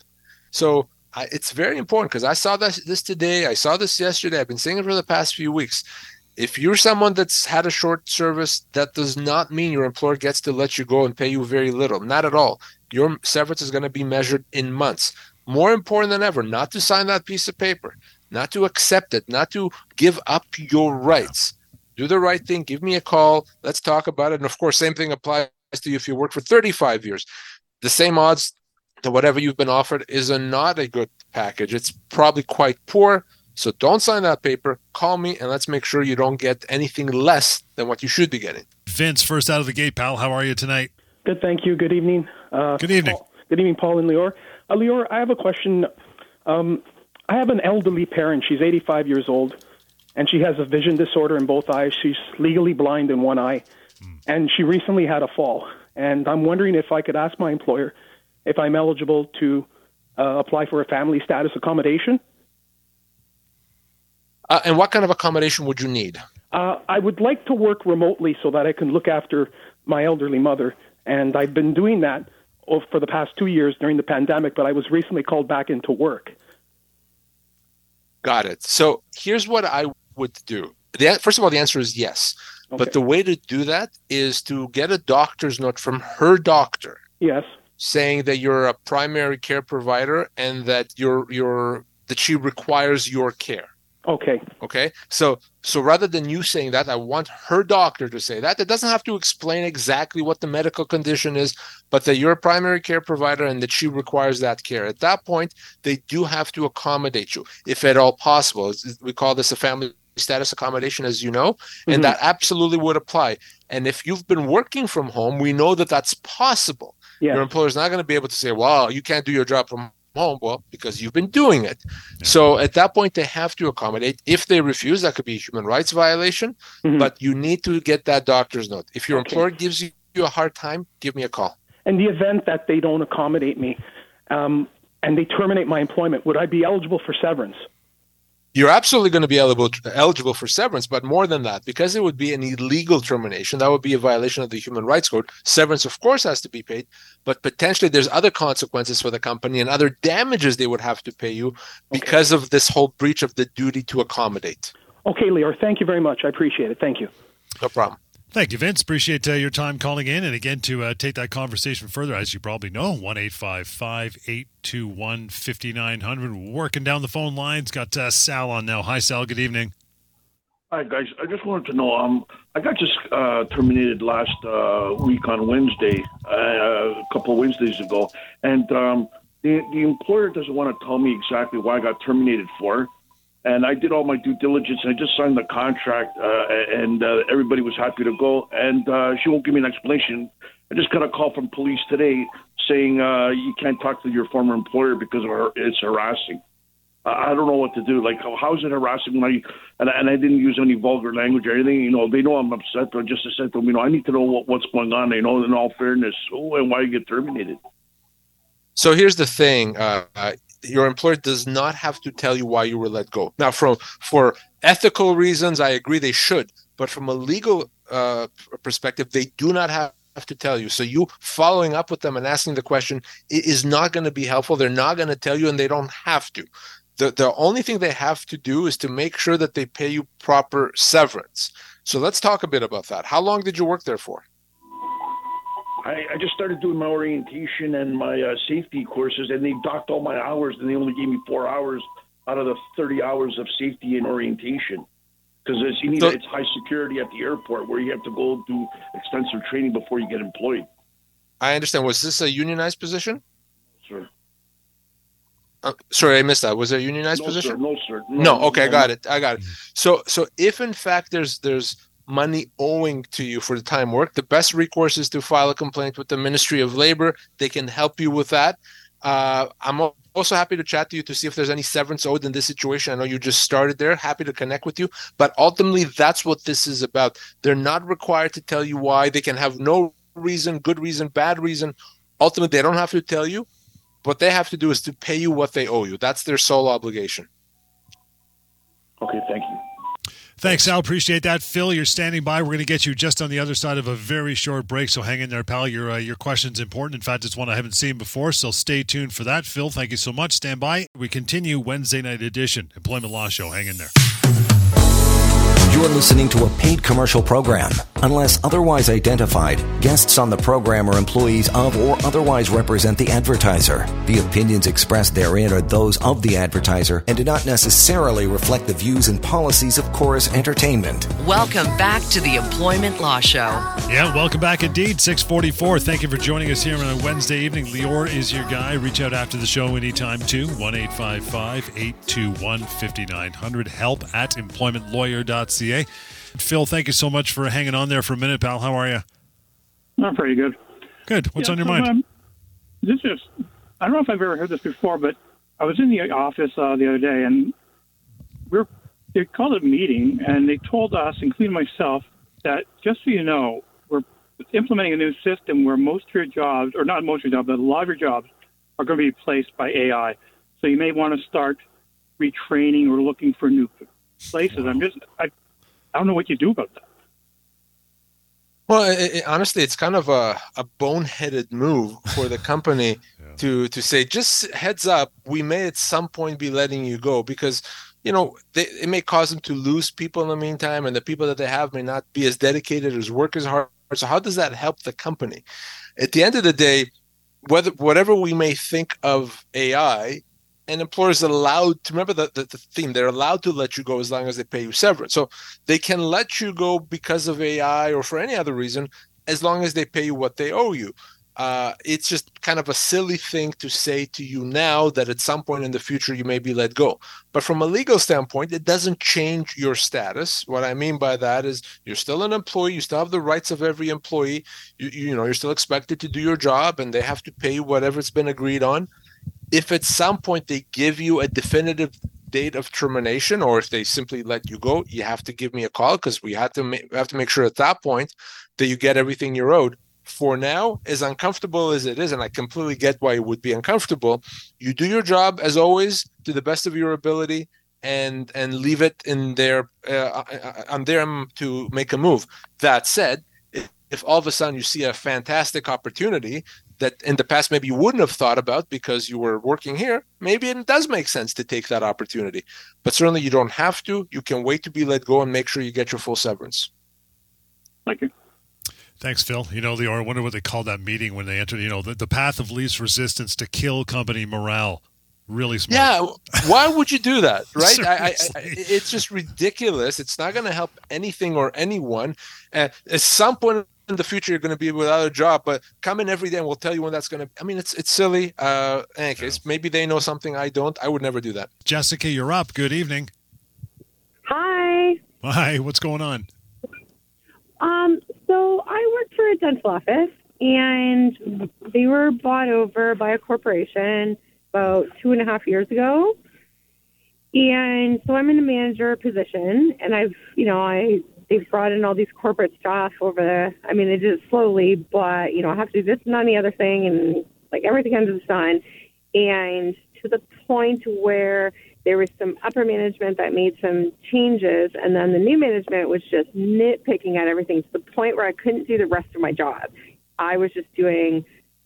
So I, it's very important because I saw this, this today. I saw this yesterday. I've been saying it for the past few weeks. If you're someone that's had a short service, that does not mean your employer gets to let you go and pay you very little. Not at all. Your severance is going to be measured in months. More important than ever, not to sign that piece of paper, not to accept it, not to give up your rights. Do the right thing. Give me a call. Let's talk about it. And of course, same thing applies to you if you work for 35 years. The same odds whatever you've been offered is a, not a good package. It's probably quite poor. So don't sign that paper. Call me and let's make sure you don't get anything less than what you should be getting. Vince, first out of the gate, pal. How are you tonight? Good, thank you. Good evening. Uh, Good evening. Paul, good evening, Paul and Lior. Uh, Lior, I have a question. Um, I have an elderly parent. She's 85 years old, and she has a vision disorder in both eyes. She's legally blind in one eye, and she recently had a fall. And I'm wondering if I could ask my employer if I'm eligible to uh, apply for a family status accommodation. Uh, and what kind of accommodation would you need? Uh, I would like to work remotely so that I can look after my elderly mother, and I've been doing that for the past two years during the pandemic. But I was recently called back into work. Got it. So here's what I would do. The, first of all, the answer is yes. Okay. But the way to do that is to get a doctor's note from her doctor Yes. Saying that you're a primary care provider and that you're you're that she requires your care. Okay. Okay. So so rather than you saying that, I want her doctor to say that. It doesn't have to explain exactly what the medical condition is, but that you're a primary care provider and that she requires that care. At that point, they do have to accommodate you, if at all possible. We call this a family status accommodation, as you know, and mm-hmm. that absolutely would apply. And if you've been working from home, we know that that's possible. Yes. Your employer's not going to be able to say, well, you can't do your job from home. Well, because you've been doing it. So at that point, they have to accommodate. If they refuse, that could be a human rights violation, Mhm. but you need to get that doctor's note. If your Okay. employer gives you a hard time, give me a call. In the event that they don't accommodate me, um, and they terminate my employment, would I be eligible for severance? You're absolutely going to be eligible eligible for severance, but more than that, because it would be an illegal termination, that would be a violation of the Human Rights Code. Severance, of course, has to be paid, but potentially there's other consequences for the company and other damages they would have to pay you because of this whole breach of the duty to accommodate. Okay, Lior, thank you very much. I appreciate it. Thank you. No problem. Thank you, Vince. Appreciate uh, your time calling in. And again, to uh, take that conversation further, as you probably know, 1 821 5900. Working down the phone lines. Got uh, Sal on now. Hi, Sal. Good evening. Hi guys, I just wanted to know. Um, I got just uh, terminated last uh, week on Wednesday, uh, a couple of Wednesdays ago, and um, the the employer doesn't want to tell me exactly why I got terminated for. And I did all my due diligence. And I just signed the contract, uh, and uh, everybody was happy to go. And uh, she won't give me an explanation. I just got a call from police today saying uh, you can't talk to your former employer because of her, it's harassing. I don't know what to do. Like, how, is it harassing I and, I- and I didn't use any vulgar language or anything? You know, they know I'm upset, but I just say to them, you know, I need to know what, what's going on. They know, in all fairness, oh, and why you get terminated. So here's the thing: uh, your employer does not have to tell you why you were let go. Now, from for ethical reasons, I agree they should, but from a legal uh, perspective, they do not have to tell you. So you following up with them and asking the question is not going to be helpful. They're not going to tell you, and they don't have to. The the only thing they have to do is to make sure that they pay you proper severance. So let's talk a bit about that. How long did you work there for? I, I just started doing my orientation and my uh, safety courses, and they docked all my hours, and they only gave me four hours out of the 30 hours of safety and orientation. Because you need, So- it's high security at the airport where you have to go do extensive training before you get employed. I understand. Was this a unionized position? Sir. Uh, sorry, I missed that. Was it a unionized no, position? Sir, no, sir. No, okay, I no. got it. I got it. So so if in fact there's there's money owing to you for the time work, the best recourse is to file a complaint with the Ministry of Labor. They can help you with that. Uh, I'm also happy to chat to you to see if there's any severance owed in this situation. I know you just started there. Happy to connect with you. But ultimately, that's what this is about. They're not required to tell you why. They can have no reason, good reason, bad reason. Ultimately, they don't have to tell you. What they have to do is to pay you what they owe you. That's their sole obligation. Okay, thank you. Thanks, Sal. Appreciate that. Phil, you're standing by. We're going to get you just on the other side of a very short break, so hang in there, pal. Your uh, your question's important. In fact, it's one I haven't seen before, so stay tuned for that. Phil, thank you so much. Stand by. We continue Wednesday night edition, Employment Law Show. Hang in there. You're listening to a paid commercial program. Unless otherwise identified, guests on the program are employees of or otherwise represent the advertiser. The opinions expressed therein are those of the advertiser and do not necessarily reflect the views and policies of Chorus Entertainment. Welcome back to the Employment Law Show. Yeah, welcome back indeed. 644. Thank you for joining us here on a Wednesday evening. Lior is your guy. Reach out after the show anytime too. 1 821 5900. Help at employmentlawyer.ca. Phil, thank you so much for hanging on there for a minute, pal. How are you? I'm pretty good. Good. What's Yeah, on your so, mind? um, this is, I don't know if I've ever heard this before, but I was in the office uh, the other day and we're, they called a meeting and they told us, including myself, that just so you know, we're implementing a new system where most of your jobs, or not most of your jobs, but a lot of your jobs are going to be replaced by AI. So you may want to start retraining or looking for new places. I'm just, I, I don't know what you do about that. Well, i i honestly, it's kind of a, a boneheaded move for the company to to say, just heads up, we may at some point be letting you go because you know they, it may cause them to lose people in the meantime, and the people that they have may not be as dedicated as work as hard. So, how does that help the company? At the end of the day, whether whatever we may think of AI, an employers allowed to remember the, the, the theme they're allowed to let you go as long as they pay you severance. So they can let you go because of ai or for any other reason as long as they pay you what they owe you. Uh, it's just kind of a silly thing to say to you now that at some point in the future you may be let go. But from a legal standpoint it doesn't change your status. What i mean by that is you're still an employee you still have the rights of every employee. You, you know you're still expected to do your job and they have to pay you whatever's been agreed on if at some point they give you a definitive date of termination or if they simply let you go you have to give me a call because we have to ma- have to make sure at that point that you get everything you're owed. For now as uncomfortable as it is and i completely get why it would be uncomfortable you do your job as always to the best of your ability and and leave it in their uh, on them to make a move. That said if all of a sudden you see a fantastic opportunity that in the past maybe you wouldn't have thought about because you were working here, maybe it does make sense to take that opportunity. But certainly you don't have to. You can wait to be let go and make sure you get your full severance. Thank you. Thanks, Phil. You know, Lior, I wonder what they called that meeting when they entered, you know, the, the path of least resistance to kill company morale. Really smart. Yeah, why would you do that, right? I, I, I, it's just ridiculous. It's not going to help anything or anyone. Uh, at some point in the future, you're going to be without a job, but come in every day and we'll tell you when that's going to. I mean, it's it's silly. Uh, in any case, maybe they know something I don't. I would never do that. Jessica, you're up. Good evening. Hi. Hi, what's going on? Um, so I work for a dental office, and they were bought over by a corporation about two and a half years ago. And so I'm in a manager position, and I've, you know, I they've brought in all these corporate staff over there. I mean, they did it slowly, but you know, I have to do this and that and the other thing, and like everything under the sun. And to the point where there was some upper management that made some changes, and then the new management was just nitpicking at everything to the point where I couldn't do the rest of my job. I was just doing